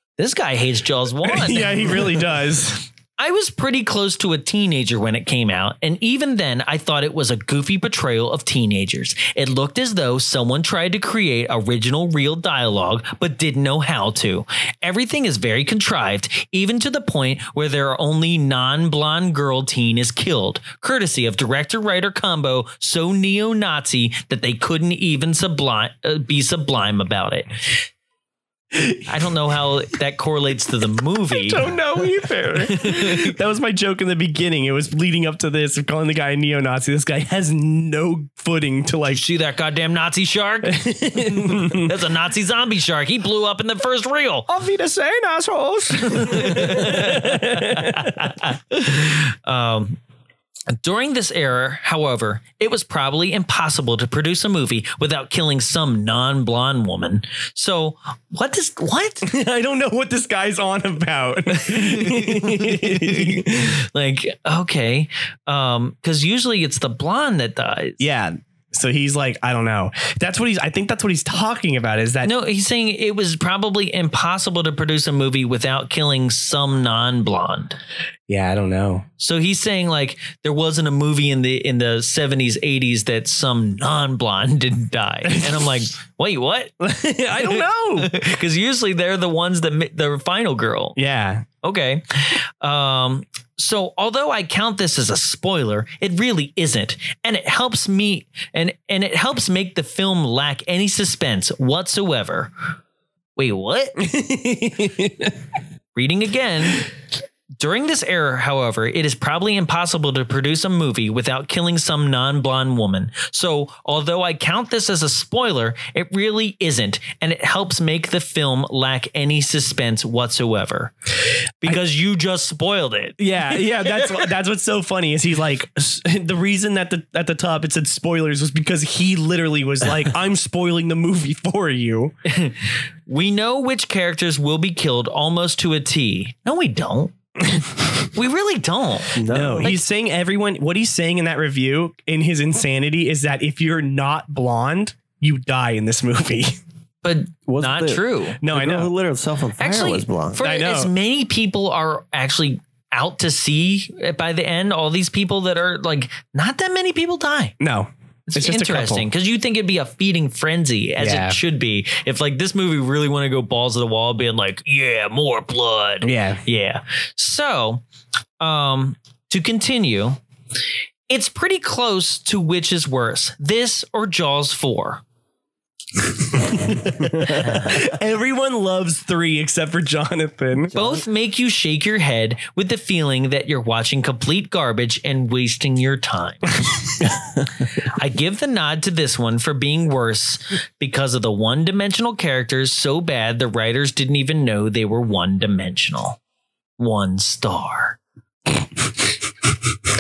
This guy hates Jaws 1. he really does. I was pretty close to a teenager when it came out, and even then, I thought it was a goofy portrayal of teenagers. It looked as though someone tried to create original, real dialogue, but didn't know how to. Everything is very contrived, even to the point where there are only non blonde girl teen is killed, courtesy of director writer combo so neo Nazi that they couldn't even sublime, uh, be sublime about it. I don't know how that correlates to the movie. Don't know either. that was my joke in the beginning. It was leading up to this of calling the guy a neo Nazi. This guy has no footing to like. See that goddamn Nazi shark? That's a Nazi zombie shark. He blew up in the first reel. Auf Wiedersehen, assholes. Um, during this era, however, it was probably impossible to produce a movie without killing some non-blonde woman. So, what does what? I don't know what this guy's on about. like, okay, um, because usually it's the blonde that dies. yeah. So he's like, I don't know. That's what he's. I think that's what he's talking about. Is that No, he's saying it was probably impossible to produce a movie without killing some non-blonde. Yeah, I don't know. So he's saying like there wasn't a movie in the in the seventies, eighties that some non-blonde didn't die, and I'm like, wait, what? I don't know. Because usually they're the ones that mi- the final girl. yeah. Okay. Um, so although I count this as a spoiler, it really isn't. And it helps me and and it helps make the film lack any suspense whatsoever. Wait, what? Reading again. During this era, however, it is probably impossible to produce a movie without killing some non blonde woman. So, although I count this as a spoiler, it really isn't, and it helps make the film lack any suspense whatsoever. Because you just spoiled it. Yeah, yeah, that's what- that's what's so funny is he's like s- the reason that the at the top it said spoilers was because he literally was like I'm spoiling the movie for you. We know which characters will be killed almost to a T. No, we don't. We really don't. No, Oh. he's saying everyone. What he's saying in that review, in his insanity, is that if you're not blonde, you die in this movie. But Was not the- true. No, The I girl know. Who lit herself on fire Actually, was blonde. for I know. as many people are actually out to sea by the end, all these people that are like, not that many people die. No, It's, It's just a interesting because you think it'd be a feeding frenzy as Yeah. it should be if like this movie really want to go balls to the wall, being like, yeah, more blood. yeah. Yeah. So, um, to continue, it's pretty close to which is worse, this or Jaws 4. Everyone loves three except for Jonathan. Both make you shake your head with the feeling that you're watching complete garbage and wasting your time. I give the nod to this one for being worse because of the one dimensional characters so bad the writers didn't even know they were one dimensional. One star.